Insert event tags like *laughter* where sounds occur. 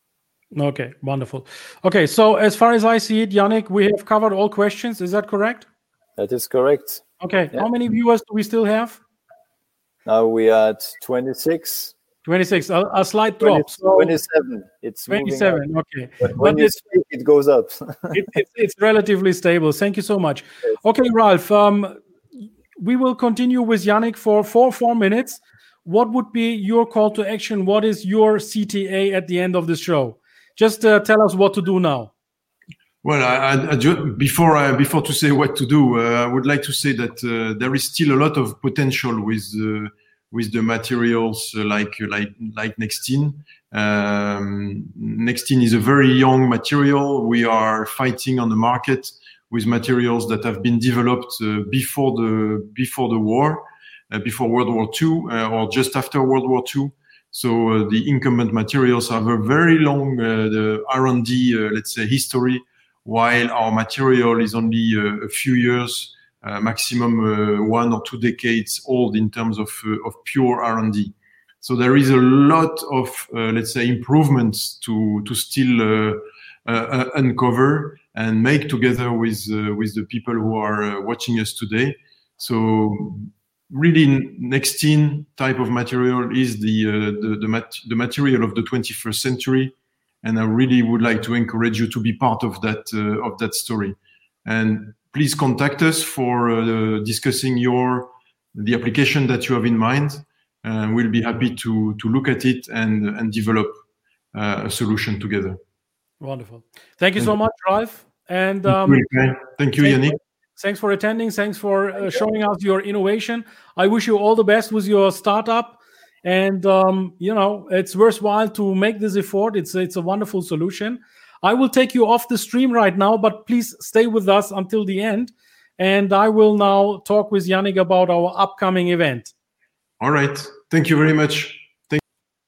Okay, wonderful. Okay, so as far as I see it, Yannick, we have covered all questions. Is that correct? That is correct. Okay, yeah. how many viewers do we still have? Now we are at 26. 26, a, a slight drop. 27. It's 27, okay. But when but you speak, it goes up. *laughs* it, it, it's relatively stable. Thank you so much. Okay, Ralph, um, we will continue with Yannick for four four minutes. What would be your call to action? What is your CTA at the end of the show? Just uh, tell us what to do now. Well, I, I, before I, before to say what to do, uh, I would like to say that uh, there is still a lot of potential with uh, with the materials uh, like like like Nextene. Um, Nextene is a very young material. We are fighting on the market with materials that have been developed uh, before the before the war, uh, before World War II, uh, or just after World War II. So uh, the incumbent materials have a very long uh, R&D, uh, let's say, history, while our material is only a few years, maximum one or two decades old in terms of, of pure R&D. So there is a lot of, let's say, improvements to, to still uncover and make together with uh, with the people who are uh, watching us today. So really Nextene type of material is the uh, the the, mat the, material of the 21st century. And i really would like to encourage you to be part of that uh, of that story. And please contact us for uh, discussing your the application that you have in mind. And we'll be happy to to look at it and and develop uh, a solution together Wonderful. Thank you so much, Ralph. And um, thank you, Yannick. Thanks for attending. Thanks for uh, showing us your innovation. I wish you all the best with your startup. And um, you know, it's worthwhile to make this effort. It's it's a wonderful solution. I will take you off the stream right now, but please stay with us until the end. And I will now talk with Yannick about our upcoming event. All right. Thank you very much. Thank